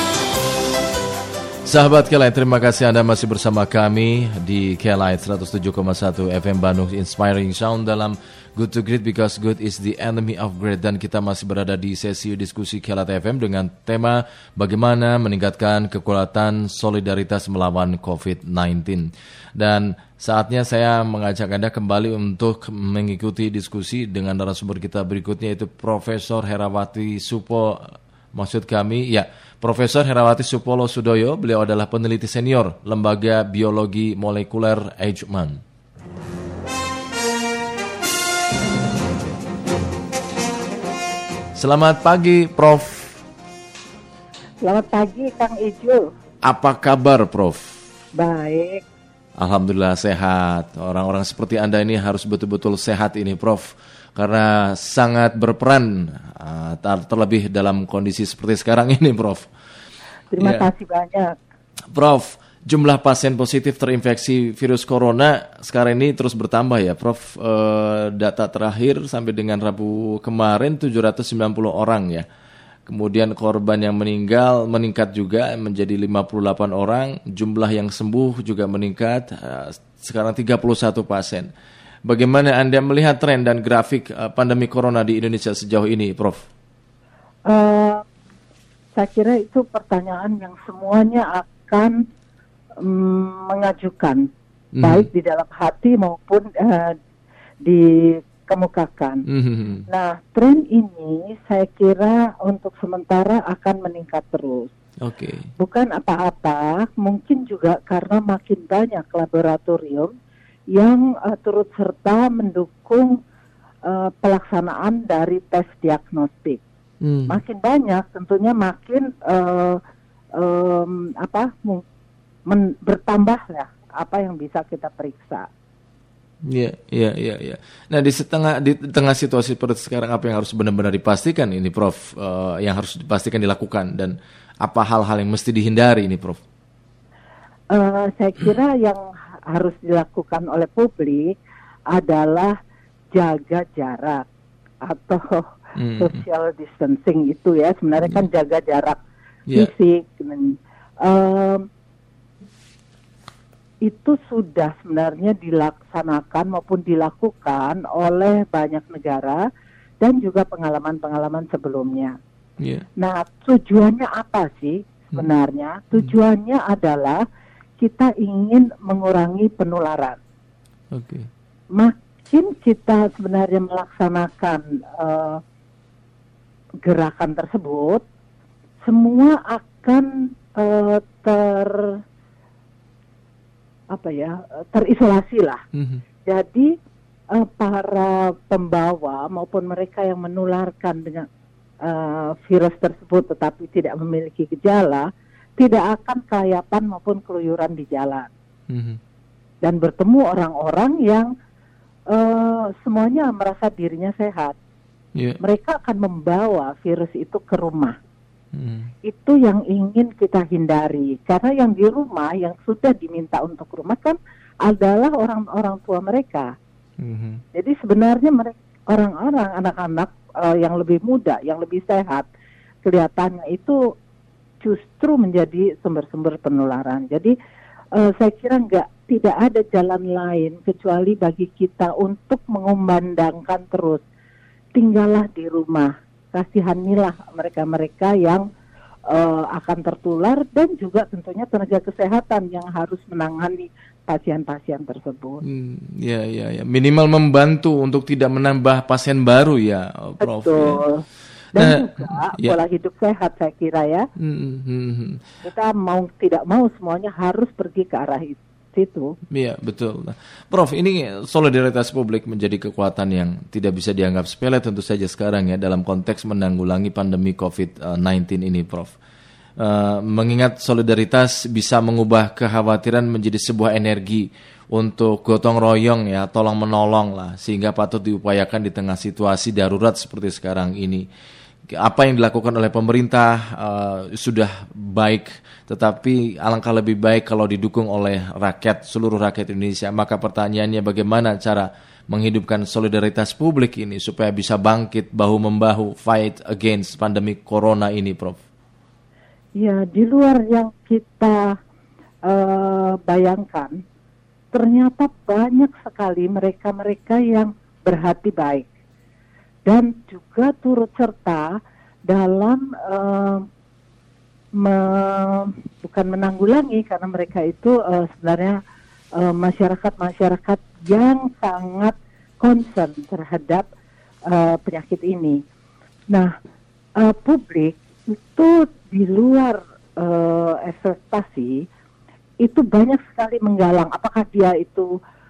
Sahabat Kelight, terima kasih Anda masih bersama kami di Kelight 107,1 FM Bandung Inspiring Sound dalam Good to Great because good is the enemy of great dan kita masih berada di sesi diskusi Kelight FM dengan tema bagaimana meningkatkan kekuatan solidaritas melawan COVID-19. Dan saatnya saya mengajak Anda kembali untuk mengikuti diskusi dengan narasumber kita berikutnya yaitu Profesor Herawati Supo maksud kami ya Profesor Herawati Supolo Sudoyo, beliau adalah peneliti senior Lembaga Biologi Molekuler Eichmann. Selamat pagi, Prof. Selamat pagi, Kang Ijul. Apa kabar, Prof? Baik. Alhamdulillah sehat. Orang-orang seperti Anda ini harus betul-betul sehat ini, Prof karena sangat berperan uh, terlebih dalam kondisi seperti sekarang ini, Prof. Terima ya. kasih banyak. Prof, jumlah pasien positif terinfeksi virus corona sekarang ini terus bertambah ya, Prof. Uh, data terakhir sampai dengan Rabu kemarin 790 orang ya. Kemudian korban yang meninggal meningkat juga menjadi 58 orang, jumlah yang sembuh juga meningkat uh, sekarang 31 pasien. Bagaimana Anda melihat tren dan grafik uh, pandemi corona di Indonesia sejauh ini, Prof? Uh, saya kira itu pertanyaan yang semuanya akan um, mengajukan, mm. baik di dalam hati maupun uh, dikemukakan. Mm. Nah, tren ini saya kira untuk sementara akan meningkat terus. Oke. Okay. Bukan apa-apa, mungkin juga karena makin banyak laboratorium yang uh, turut serta mendukung uh, pelaksanaan dari tes diagnostik. Hmm. Makin banyak, tentunya makin uh, um, apa men, bertambah ya apa yang bisa kita periksa. Iya, iya, iya, iya. Nah di setengah di tengah situasi seperti sekarang apa yang harus benar-benar dipastikan ini, Prof? Uh, yang harus dipastikan dilakukan dan apa hal-hal yang mesti dihindari ini, Prof? Uh, saya kira yang harus dilakukan oleh publik adalah jaga jarak atau hmm. social distancing itu ya sebenarnya kan jaga jarak yeah. fisik um, itu sudah sebenarnya dilaksanakan maupun dilakukan oleh banyak negara dan juga pengalaman-pengalaman sebelumnya. Yeah. Nah, tujuannya apa sih sebenarnya? Hmm. Tujuannya adalah kita ingin mengurangi penularan. Oke. Okay. Makin kita sebenarnya melaksanakan uh, gerakan tersebut, semua akan uh, ter apa ya terisolasi lah. Mm -hmm. Jadi uh, para pembawa maupun mereka yang menularkan dengan uh, virus tersebut tetapi tidak memiliki gejala tidak akan kelayapan maupun keluyuran di jalan. Mm-hmm. Dan bertemu orang-orang yang uh, semuanya merasa dirinya sehat. Yeah. Mereka akan membawa virus itu ke rumah. Mm. Itu yang ingin kita hindari. Karena yang di rumah, yang sudah diminta untuk rumah kan adalah orang-orang tua mereka. Mm-hmm. Jadi sebenarnya mereka orang-orang anak-anak uh, yang lebih muda, yang lebih sehat, kelihatannya itu justru menjadi sumber-sumber penularan. Jadi uh, saya kira nggak tidak ada jalan lain kecuali bagi kita untuk mengumandangkan terus tinggallah di rumah, kasihanilah mereka-mereka yang uh, akan tertular dan juga tentunya tenaga kesehatan yang harus menangani pasien-pasien tersebut. Hmm, ya, ya, ya. Minimal membantu untuk tidak menambah pasien baru ya, Prof. Ya. Betul. Ya dan nah, juga ya. pola hidup sehat saya kira ya. Hmm, hmm, hmm. Kita mau tidak mau semuanya harus pergi ke arah itu. Situ. Iya betul. Nah, Prof, ini solidaritas publik menjadi kekuatan yang tidak bisa dianggap sepele tentu saja sekarang ya dalam konteks menanggulangi pandemi COVID-19 ini, Prof. Uh, mengingat solidaritas bisa mengubah kekhawatiran menjadi sebuah energi untuk gotong royong ya, tolong menolong lah, sehingga patut diupayakan di tengah situasi darurat seperti sekarang ini apa yang dilakukan oleh pemerintah uh, sudah baik, tetapi alangkah lebih baik kalau didukung oleh rakyat seluruh rakyat Indonesia. Maka pertanyaannya bagaimana cara menghidupkan solidaritas publik ini supaya bisa bangkit bahu membahu fight against pandemi corona ini, Prof? Ya, di luar yang kita uh, bayangkan, ternyata banyak sekali mereka-mereka yang berhati baik dan juga turut serta dalam uh, me, bukan menanggulangi karena mereka itu uh, sebenarnya masyarakat-masyarakat uh, yang sangat concern terhadap uh, penyakit ini. Nah, uh, publik itu di luar uh, ekspektasi itu banyak sekali menggalang apakah dia itu